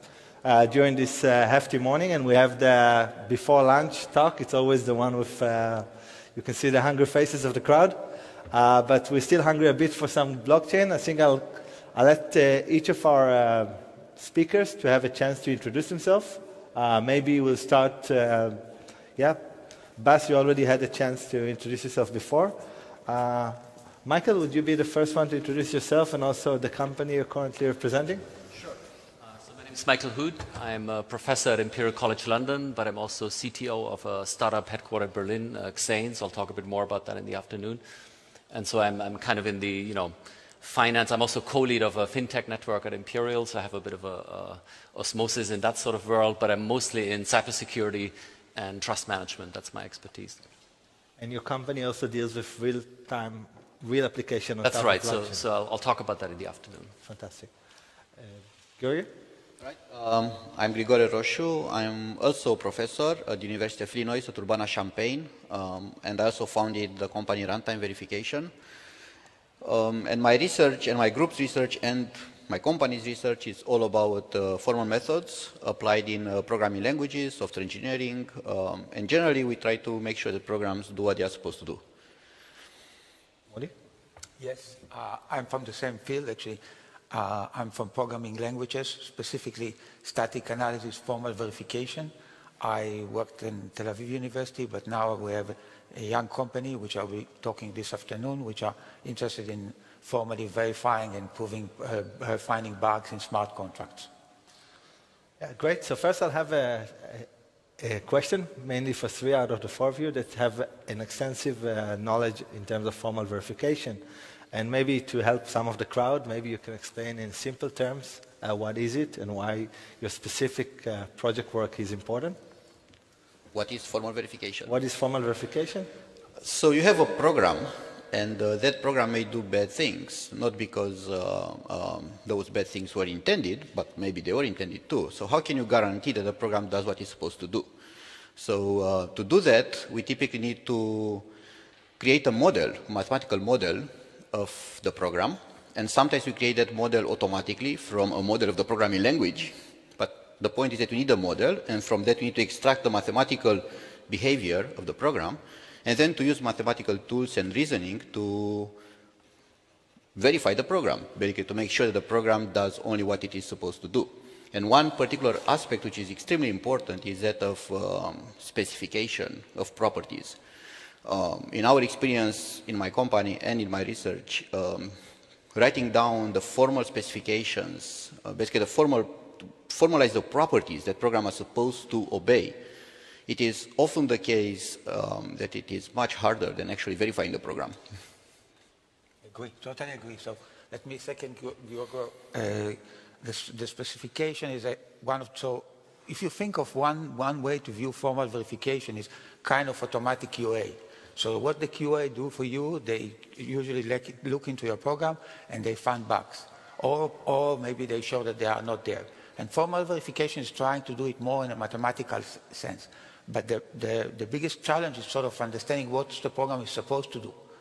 uh, during this uh, hefty morning. And we have the before lunch talk. It's always the one with, uh, you can see the hungry faces of the crowd. Uh, but we're still hungry a bit for some blockchain. I think I'll, I'll let each of our speakers to have a chance to introduce themselves. maybe we'll start, yeah. Bas, you already had a chance to introduce yourself before. Michael, would you be the first one to introduce yourself and also the company you're currently representing? Sure. Uh, so my name is Michael Huth. I'm a professor at Imperial College London, but I'm also CTO of a startup headquartered in Berlin, uh, XAIN. So I'll talk a bit more about that in the afternoon. And so I'm, I'm kind of in the, you know, finance. I'm also co-lead of a fintech network at Imperial, so I have a bit of a, a osmosis in that sort of world. But I'm mostly in cybersecurity and trust management. That's my expertise. And your company also deals with real-time real application of That's right. So, so I'll, I'll, talk about that in the afternoon. Fantastic. Uh, Grigore? Right. Um, I'm Grigore Roșu. I'm also a professor at the University of Illinois at Urbana-Champaign, um, and I also founded the company Runtime Verification. Um, and my research and my group's research and my company's research is all about uh, formal methods applied in uh, programming languages, software engineering, um, and generally we try to make sure that programs do what they are supposed to do. Yes, uh, I'm from the same field actually. Uh, I'm from programming languages, specifically static analysis, formal verification. I worked in Tel Aviv University, but now we have a young company, which I'll be talking this afternoon, which are interested in formally verifying and proving, uh, finding bugs in smart contracts. Yeah, great. So first I'll have a, a, question, mainly for three out of the four of you that have an extensive uh, knowledge in terms of formal verification. And maybe to help some of the crowd, maybe you can explain in simple terms uh, what is it and why your specific uh, project work is important. What is formal verification? What is formal verification? So you have a program, and uh, that program may do bad things, not because uh, um, those bad things were intended, but maybe they were intended too. So how can you guarantee that the program does what it's supposed to do? So uh, to do that, we typically need to create a model, mathematical model, of the program. And sometimes we create that model automatically from a model of the programming language. But the point is that we need a model, and from that we need to extract the mathematical behavior of the program, and then to use mathematical tools and reasoning to verify the program, basically to make sure that the program does only what it is supposed to do. And one particular aspect which is extremely important is that of um, specification of properties. Um, in our experience in my company and in my research, um, writing down the formal specifications, uh, basically the formal, formalize the properties that program are supposed to obey, it is often the case um, that it is much harder than actually verifying the program. Agree, totally agree. So let me second uh, the, the specification is one of, so if you think of one, one way to view formal verification is kind of automatic QA. So what the QA do for you, they usually look into your program and they find bugs. Or, or maybe they show that they are not there. And formal verification is trying to do it more in a mathematical sense. But the, the, the biggest challenge is sort of understanding what the program is supposed to do.